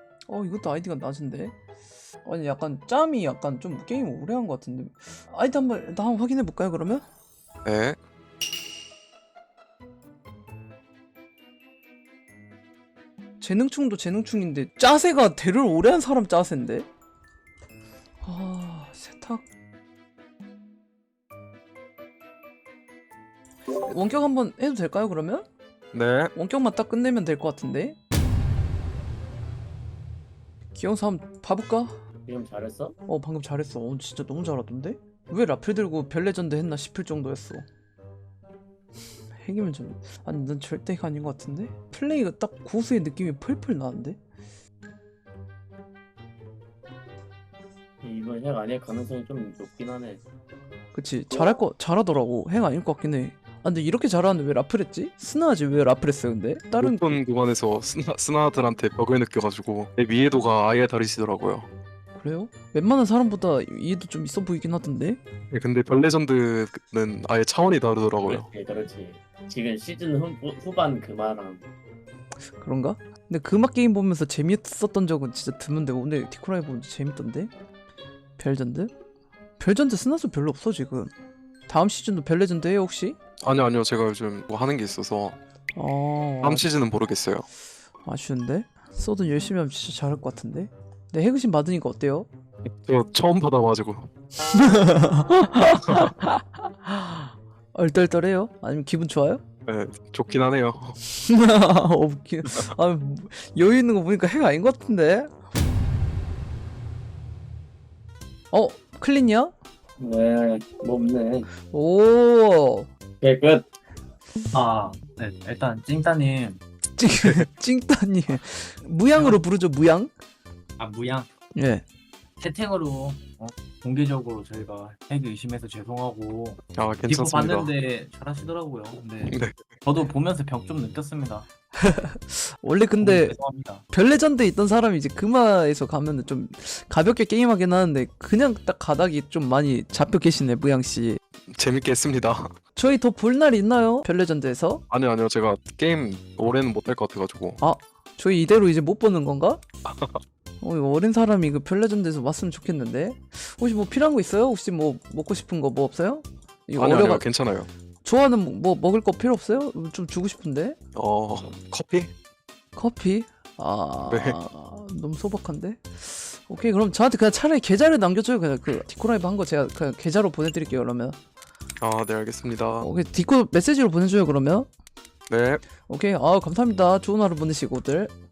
어 이것도 아이디가 낮은데 아니 약간 짬이 약간 좀 게임 오래 한 것 같은데 아이디 한번 나 한번 확인해 볼까요 그러면? 네 재능충도 재능충인데 짜세가 대를 오래 한 사람 짜세인데 아 세탁 원격 한번 해도 될까요 그러면? 네. 원격만 딱 끝내면 될 것 같은데 기영사 한번 봐볼까? 지금 잘했어? 어 방금 잘했어 어 진짜 너무 잘하던데? 왜 라플 들고 별레전드 했나 싶을 정도였어 핵이면 좀 아니 난 절대 핵 아닌 것 같은데? 플레이가 딱 고수의 느낌이 펄펄 나는데? 이번 핵 아닐 가능성이 좀 높긴 하네. 그치 잘할 거 잘하더라고 핵 아닐 것 같긴 해 아, 근데 이렇게 잘하는데 왜 라플 했지? 스나하지 왜 라플 했어요 근데? 다른 높은 구간에서 스나, 스나들한테 벽을 느껴가지고 내 이해도가 아예 다르시더라고요 그래요? 웬만한 사람보다 이해도 좀 있어 보이긴 하던데? 예, 근데 별레전드는 아예 차원이 다르더라고요 그렇지, 그렇지. 지금 시즌 후, 후반 그마랑 그런가? 근데 그 음악 게임 보면서 재밌었던 적은 진짜 드문데 오늘 디코라이 보면 재밌던데? 별전드? 별전드 스나수 별로 없어 지금 다음 시즌도 별레전드 해요 혹시? 아니요 아니요 제가 요즘 뭐 하는 게 있어서 어 다음 시즌은 모르겠어요 아쉬운데? 써도 열심히 하면 진짜 잘할 것 같은데? 네 해그신 받으니까 어때요? 저 처음 받아가지고 얼떨떨해요? 아니면 기분 좋아요? 네, 좋긴 하네요 어, 웃기... 아, 뭐, 여유 있는 거 보니까 해가 아닌 것 같은데? 어? 클린이야? 네, 뭐 없네. 오 오케이, 끝. 아, 네. 일단 찡따님, 찡, 찡따님 무양으로 부르죠 무양? 아 무양 예 채팅으로 어, 공개적으로 저희가 핵 의심해서 죄송하고 아 디코 괜찮습니다 봤는데 잘하시더라고요. 근데 네. 저도 보면서 벽 좀 느꼈습니다. 원래 근데 너무 죄송합니다. 별레전드에 있던 사람이 이제 금화에서 가면은 좀 가볍게 게임하긴 하는데 그냥 딱 가닥이 좀 많이 잡혀 계시네 무양 씨 재밌게 했습니다 저희 더 볼 날 있나요? 별레전드에서? 아니요 아니요 제가 게임 올해는 못 할 것 같아가지고 저희 이대로 이제 못 보는 건가? 어, 이거 어린 사람이 그 별레전드에서 왔으면 좋겠는데 혹시 뭐 필요한 거 있어요? 혹시 뭐 먹고 싶은 거 뭐 없어요? 이거 아니요 아니요 어려가 괜찮아요 좋아하는 뭐- 뭐 먹을 거 필요 없어요? 좀 주고 싶은데? 어 커피? 커피? 아 네. 너무 소박한데? 오케이 그럼 저한테 그냥 차라리 계좌를 남겨줘요. 그냥 그 디코라이브 한 거 제가 그냥 계좌로 보내드릴게요 그러면. 아네 알겠습니다. 오케이 디코 메시지로 보내줘요 그러면. 네. 오케이 아 감사합니다. 좋은 하루 보내시고들